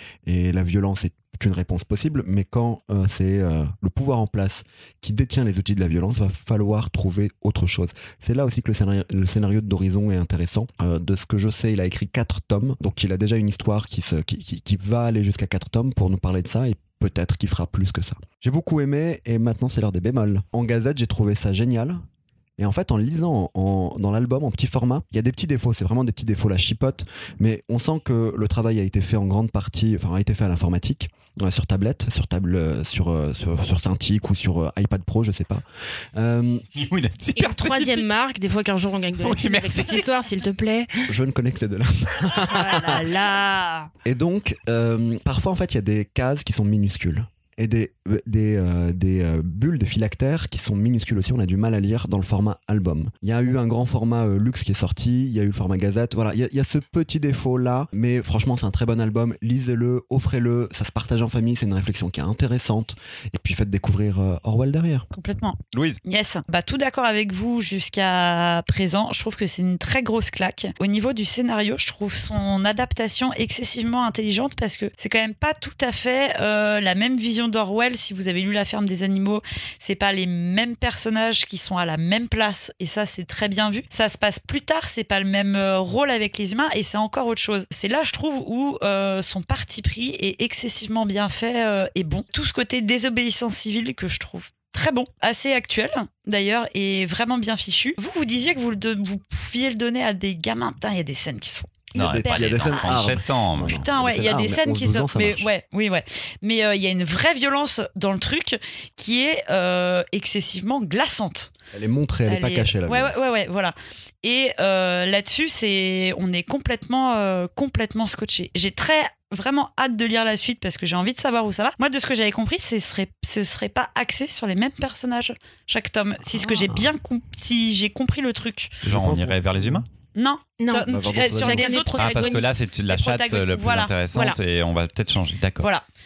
Et la violence est une réponse possible, mais quand euh, c'est euh, le pouvoir en place qui détient les outils de la violence, va falloir trouver autre chose. C'est là aussi que le scénario, d'Horizon est intéressant. Euh, de ce que je sais, il a écrit quatre tomes, donc il a déjà une histoire qui va aller jusqu'à quatre tomes pour nous parler de ça. Et peut-être qu'il fera plus que ça. J'ai beaucoup aimé et maintenant c'est l'heure des bémols. En gazette, j'ai trouvé ça génial. Et en fait, en lisant en- dans l'album en petit format, il y a des petits défauts. C'est vraiment des petits défauts, la chipote. Mais on sent que le travail a été fait en grande partie, enfin, a été fait à l'informatique, euh, sur tablette, sur table, euh, sur, euh, sur, sur Cintiq ou sur iPad Pro, je sais pas. Euh, Oui, Et troisième marque, des fois qu'un jour on gagne de la Oui, avec cette histoire, s'il te plaît. je ne connais que ces deux-là. Ah là là. Et donc, euh, parfois, en fait, il y a des cases qui sont minuscules. Et des, euh, des, euh, des euh, bulles, des phylactères qui sont minuscules aussi. On a du mal à lire dans le format album. Il y a eu un grand format euh, luxe qui est sorti. Il y a eu le format gazette. Voilà, il y a, il y a ce petit défaut-là. Mais franchement, c'est un très bon album. Lisez-le, offrez-le. Ça se partage en famille. C'est une réflexion qui est intéressante. Et puis, faites découvrir euh, Orwell derrière. Complètement. Louise, Yes, bah tout d'accord avec vous jusqu'à présent. Je trouve que c'est une très grosse claque. Au niveau du scénario, je trouve son adaptation excessivement intelligente parce que c'est quand même pas tout à fait euh, la même vision d'Orwell. Si vous avez lu La ferme des animaux, c'est pas les mêmes personnages qui sont à la même place et ça c'est très bien vu. Ça se passe plus tard, c'est pas le même euh, rôle avec les humains et c'est encore autre chose. C'est là je trouve où euh, son parti pris est excessivement bien fait euh, et bon. Tout ce côté désobéissance civile que je trouve très bon, assez actuel d'ailleurs et vraiment bien fichu. Vous vous disiez que vous, vous pouviez le donner à des gamins. Putain, il y a des scènes qui sont non, Il y a des- scènes enfants hard. de 7 ans. Non, Putain, ouais, il y a des scènes qui 11-12 sont. mais ouais, oui, ouais. Mais euh, il y a une vraie violence dans le truc qui est euh, excessivement glaçante. Elle est montrée, elle n'est pas cachée là. Ouais, ouais, ouais, ouais, voilà. Et euh, là-dessus, c'est, on est complètement, euh, complètement scotché. J'ai très vraiment hâte de lire la suite parce que j'ai envie de savoir où ça va. Moi, de ce que j'avais compris, ce serait, ce serait pas axé sur les mêmes personnages chaque tome. Si ce que j'ai Ah. bien, com- si j'ai compris le truc. Genre, on irait vers les humains? Non. Non. Bah, euh, sur les voir. autres Ah, parce que là, c'est la chatte protagonistes, le plus voilà, intéressante et on va peut-être changer. D'accord. Voilà.